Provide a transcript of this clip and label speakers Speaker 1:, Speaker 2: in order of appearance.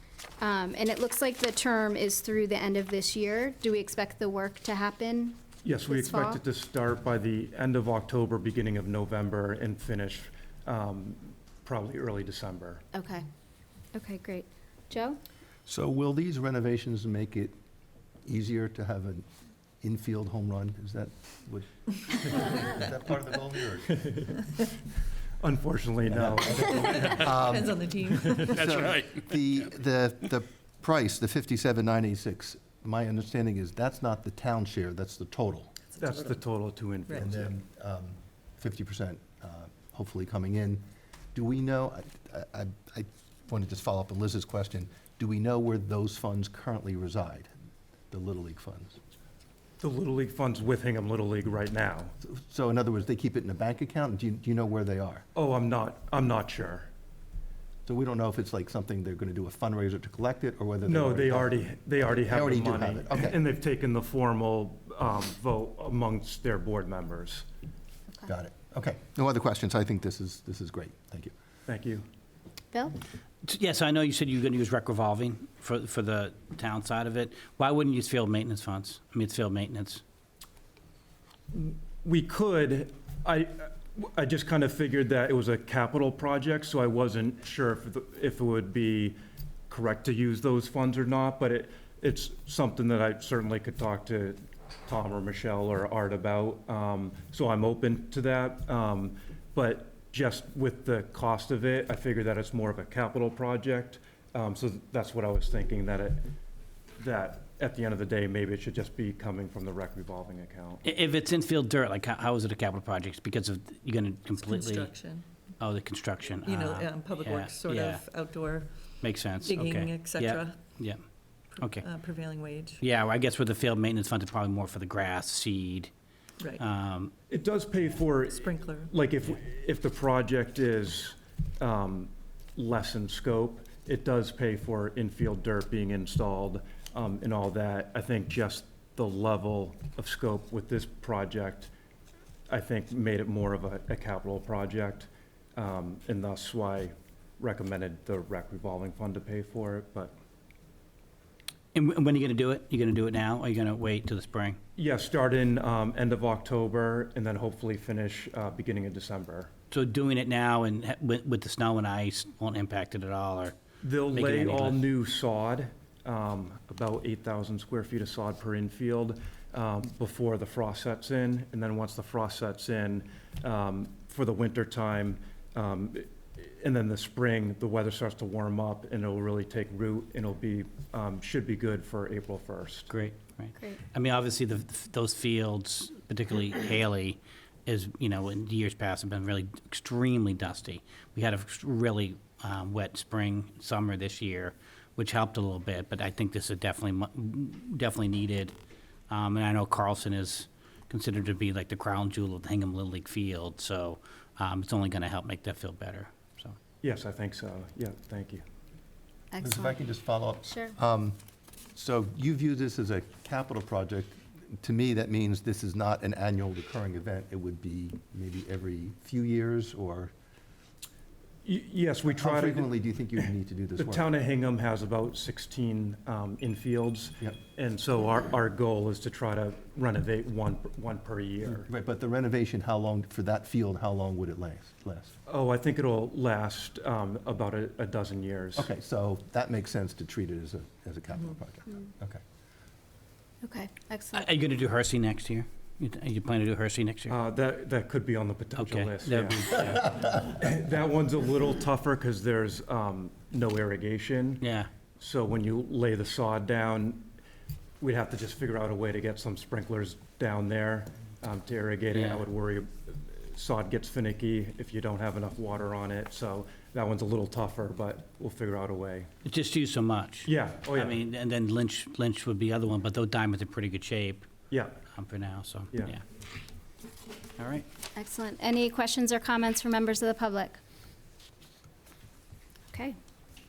Speaker 1: Um, And it looks like the term is through the end of this year. Do we expect the work to happen?
Speaker 2: Yes, we
Speaker 1: This
Speaker 2: expect
Speaker 1: fall?
Speaker 2: it to start by the end of October, beginning of November, and finish um, probably early December.
Speaker 1: Okay, okay, great. Joe?
Speaker 3: So will these renovations make it easier to have an infield home run? Is that what? Is that part of the goal here?
Speaker 2: Unfortunately, no.
Speaker 4: Depends
Speaker 5: Um,
Speaker 4: on the team.
Speaker 3: That's right. The, the, the price, the fifty-seven nine eighty-six, my understanding is that's not the town share, that's the total.
Speaker 2: That's the total to
Speaker 4: Right.
Speaker 3: And
Speaker 2: infields.
Speaker 3: then um, fifty percent uh, hopefully coming in. Do we know, I- I, I want to just follow up on Liz's question. Do we know where those funds currently reside, the Little League funds?
Speaker 2: The Little League funds with Hingham Little League right now.
Speaker 3: So in other words, they keep it in a bank account? Do you, do you know where they are?
Speaker 2: Oh, I'm not, I'm not sure.
Speaker 3: So we don't know if it's like something they're going to do a fundraiser to collect it or whether.
Speaker 2: No, they already, they already have the
Speaker 3: already
Speaker 2: money.
Speaker 3: do have it, okay.
Speaker 2: And they've taken the formal um, vote amongst their board members.
Speaker 1: Okay.
Speaker 3: Got it. Okay. No other questions. I think this is, this is great. Thank you.
Speaker 2: Thank you.
Speaker 1: Bill?
Speaker 5: Yes, I know you said you were going to use rec revolving for, for the town side of it. Why wouldn't you use field maintenance funds? I mean, it's field maintenance.
Speaker 2: We could, I, I just kind of figured that it was a capital project, so I wasn't sure if, the- if it would be correct to use those funds or not, but it, it's something that I certainly could talk to Tom or Michelle or Art about, um, so I'm open to that. Um, but just with the cost of it, I figured that it's more of a capital project, um, so that's what I was thinking, that it, that at the end of the day, maybe it should just be coming from the rec revolving account.
Speaker 5: I- If it's infield dirt, like, how- how is it a capital project? It's Because of, you're going to completely,
Speaker 4: Construction,
Speaker 5: oh, the construction.
Speaker 4: you know,
Speaker 5: Ah,
Speaker 4: um, public
Speaker 5: yeah,
Speaker 4: works, sort
Speaker 5: yeah.
Speaker 4: of, outdoor
Speaker 5: Makes sense, okay.
Speaker 4: digging, et cetera,
Speaker 5: Yeah, yeah. okay.
Speaker 4: uh, prevailing wage,
Speaker 5: Yeah, well, I guess with the field maintenance funds, it's probably more for the grass, seed.
Speaker 4: right,
Speaker 5: um,
Speaker 2: It does pay for,
Speaker 5: Uh,
Speaker 4: sprinkler.
Speaker 2: like, if, if the project is um, less in scope, it does pay for infield dirt being installed um, and all that. I think just the level of scope with this project, I think, made it more of a, a capital project. um, And thus why recommended the rec revolving fund to pay for it. But,
Speaker 5: And wh- when are you going to do it? You going to do it now, or you going to wait till the spring?
Speaker 2: yeah, start in um, end of October and then hopefully finish uh, beginning of December.
Speaker 5: So doing it now and ha- with, with the snow and ice won't impact it at all, or?
Speaker 2: They'll
Speaker 5: Make it
Speaker 2: lay
Speaker 5: any
Speaker 2: all
Speaker 5: less.
Speaker 2: new sod, um, about 8,000 square feet of sod per infield um, before the frost sets in. And then once the frost sets in, um, for the winter time, um, and then the spring, the weather starts to warm up and it'll really take root and it'll be, um, should be good for April 1st.
Speaker 5: Great, right.
Speaker 1: Great.
Speaker 5: I mean, obviously, the, those fields, particularly Haley, is, you know, in years past have been really extremely dusty. We had a really um, wet spring, summer this year, which helped a little bit, but I think this is definitely, mu- definitely needed. Um, And I know Carlson is considered to be like the crown jewel of the Hingham Little League field, so um, it's only going to help make that field better, so.
Speaker 2: Yes, I think so. Yeah, thank you.
Speaker 3: Liz, if I
Speaker 1: Excellent.
Speaker 3: can just follow up.
Speaker 1: Sure.
Speaker 3: Um, So you view this as a capital project. To me, that means this is not an annual recurring event. It would be maybe every few years or
Speaker 2: Y- Yes, we
Speaker 3: how
Speaker 2: try to.
Speaker 3: frequently do you think you would need to do this
Speaker 2: The
Speaker 3: work?
Speaker 2: town of Hingham has about 16 um, infields.
Speaker 3: Yep.
Speaker 2: And so our, our goal is to try to renovate one, one per year.
Speaker 3: Right, but the renovation, how long, for that field, how long would it last? Last?
Speaker 2: Oh, I think it'll last um, about a a dozen years.
Speaker 3: Okay, so that makes sense to treat it as a, as a capital project. Okay.
Speaker 1: Okay,
Speaker 5: Are
Speaker 1: excellent.
Speaker 5: you going to do Hersey next year? You th- you plan to do Hersey next year?
Speaker 2: Uh, That, that could be on the potential
Speaker 5: Okay,
Speaker 2: list,
Speaker 5: that'd
Speaker 2: yeah.
Speaker 5: be- yeah.
Speaker 2: That one's a little tougher because there's um, no irrigation.
Speaker 5: Yeah.
Speaker 2: So when you lay the sod down, we'd have to just figure out a way to get some sprinklers down there um, to irrigate it. I
Speaker 5: Yeah.
Speaker 2: would worry, sod gets finicky if you don't have enough water on it, so that one's a little tougher, but we'll figure out a way.
Speaker 5: It's just used so much.
Speaker 2: Yeah, oh
Speaker 5: I
Speaker 2: yeah,
Speaker 5: mean, and then Lynch, Lynch would be the other one, but those diamonds are pretty good shape
Speaker 2: yeah.
Speaker 5: um, for now, so,
Speaker 2: Yeah.
Speaker 5: yeah. All right.
Speaker 1: Excellent. Any questions or comments from members of the public? Okay,
Speaker 5: Uh,